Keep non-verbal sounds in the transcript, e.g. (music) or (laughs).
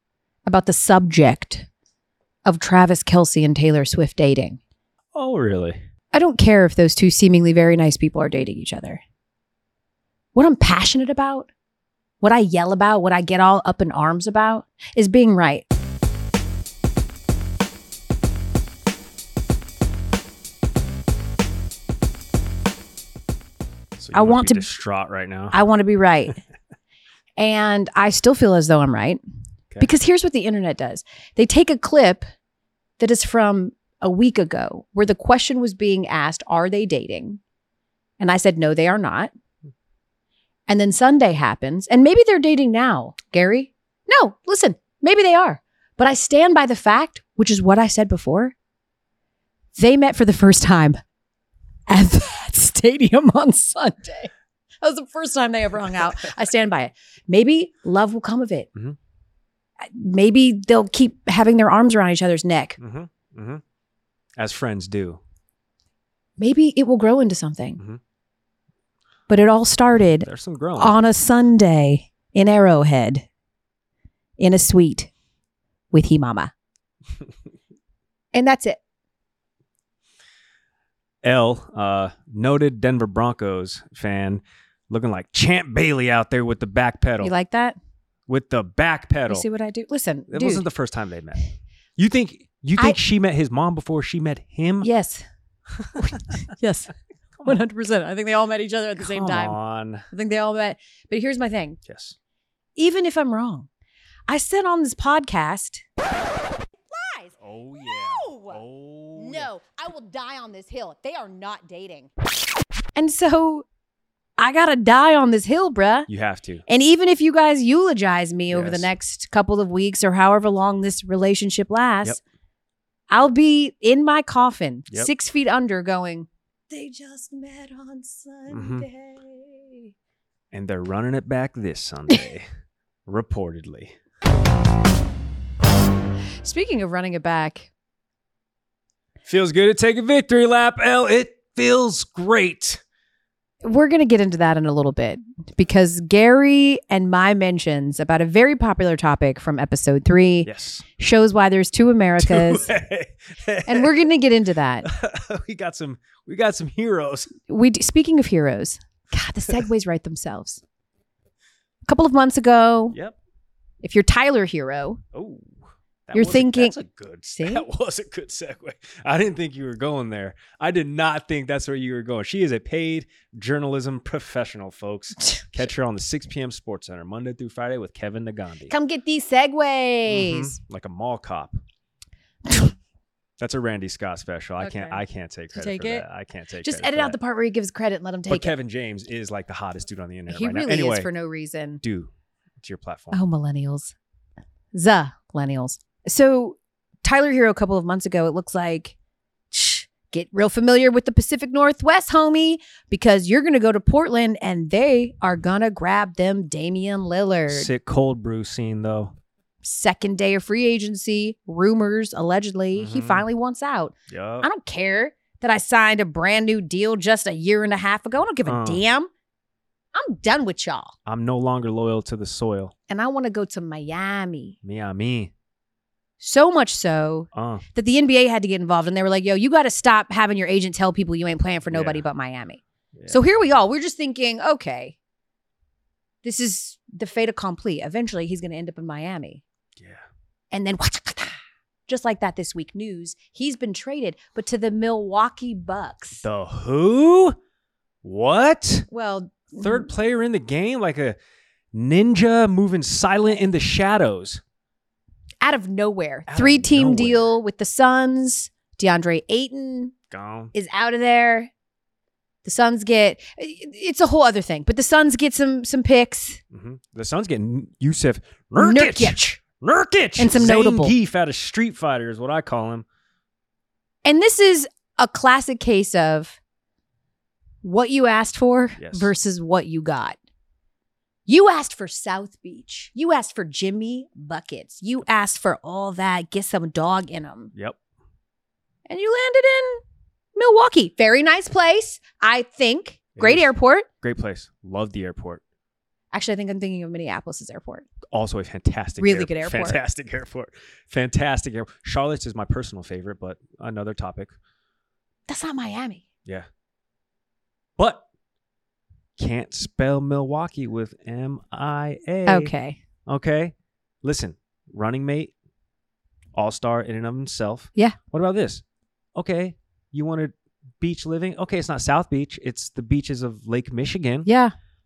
about the subject of Travis Kelsey and Taylor Swift dating. Oh, really? I don't care if those two seemingly very nice people are dating each other. What I'm passionate about, what I yell about, what I get all up in arms about is being right. So I must want be to- distraught right now. I want to be right. and I still feel as though I'm right. Okay. Because here's what the internet does they take a clip that is from a week ago where the question was being asked, Are they dating? And I said, No, they are not. And then Sunday happens, and maybe they're dating now, Gary. No, listen, maybe they are. But I stand by the fact, which is what I said before. They met for the first time at that (laughs) stadium on Sunday. That was the first time they ever hung out. I stand by it. Maybe love will come of it. Mhm. Maybe they'll keep having their arms around each other's neck. hmm hmm As friends do. Maybe it will grow into something. Mhm. But it all started There's some growing. on a Sunday in Arrowhead in a suite with he mama. (laughs) and that's it. L, uh, noted Denver Broncos fan, looking like Champ Bailey out there with the back pedal. You like that? with the back You pedal. see what I do? Listen, it dude. wasn't the first time they met. You think you think she met his mom before she met him? (laughs) yes. (laughs) yes. 100%. I think they all met each other at the same Come time. on. I think they all met. But here's my thing. Yes. even if I'm wrong. I said on this podcast. Lies. Oh yeah. No! Oh No, I will die on this hill. They are not dating. And so I got to die on this hill, bruh. You have to. And even if you guys eulogize me over the Yes. next couple of weeks or however long this relationship lasts, Yep. I'll be in my coffin, Yep. six feet under, going, They just met on Mm-hmm. Sunday. And they're running it back this Sunday, (laughs) reportedly. Speaking of running it back, Feels good to take a victory lap, L. It feels great. We're going to get into that in a little bit because Gary and my mentions about a very popular topic from episode three Yes. shows why there's (laughs) two Americas. and we're going to get into that. (laughs) we got some we got some heroes. We do, Speaking of heroes, God, the segues write themselves. A couple of months ago, Yep. if you're Tyler (laughs) Hero, Oh. that You're was a- thinking- that's a good See? that was a good segue. I didn't think you were going there. I did not think that's where you were going. She is a paid journalism professional, folks. Catch her on the 6 p.m. Sports Center Monday through Friday with Kevin Nagandi. come get these Mhm. segues. Like a (laughs) mall cop. That's a Randy Scott special. I can't. Okay. I can't take You credit take for it? that. I can't take. Just credit edit for out the that. part where he gives credit and let him But take it. Kevin James is like the hottest dude on the internet He right really now. Anyway, is for no reason. do it's your platform. Oh, millennials. The millennials. So Tyler Hero a couple of months ago, it looks like shh, get real familiar with the Pacific Northwest, homie, because you're gonna go to Portland and they are gonna grab them Damian Lillard. Sick cold brew scene though. Second day of free agency, rumors allegedly, he Mhm. finally wants out. Yup. I don't care that I signed a brand new deal just a year and a half ago. I don't give a Uh. damn. I'm done with y'all. I'm no longer loyal to the soil. And I want to go to Miami. Me, I me. So much so Uh, that the NBA had to get involved and they were like, yo, you got to stop having your agent tell people you ain't playing for nobody Yeah. but Miami. yeah. So here we are. We're just thinking, okay, this is the fait accompli. Eventually, he's going to end up in Miami. yeah. And then, just like that, this week news, he's been traded, but to the Milwaukee Bucks. The who? What? well, Mm. Third player in the game, like a ninja moving silent in the shadows. out of nowhere, Out of three team nowhere. deal with the Suns. DeAndre Ayton Gone. is out of there. The Suns get it's a whole other thing, but the Suns get some some picks. hmm The Suns getting Yusef Nurkic. Nurkic. Nurkic. And some notable- Zangief out of Street Fighter is what I call him. And this is a classic case of what you asked for Yes. versus what you got. You asked for South Beach. You asked for Jimmy Buckets. You asked for all that. Get some dog in them. Yep. And you landed in Milwaukee. Very nice place, I think. It Great is. airport. Great place. Love the airport. I Actually, I think I'm thinking of Minneapolis's airport. Also a fantastic, Really air- good airport. fantastic (laughs) airport, fantastic airport. Charlotte's is my personal favorite, but another topic. That's not Miami. Yeah, but can't spell Milwaukee with M I A. Okay. Okay. Listen, running mate, all star in and of himself. Yeah. What about this? Okay. You wanted beach living? Okay, it's not South Beach. It's the beaches of Lake Michigan. Yeah.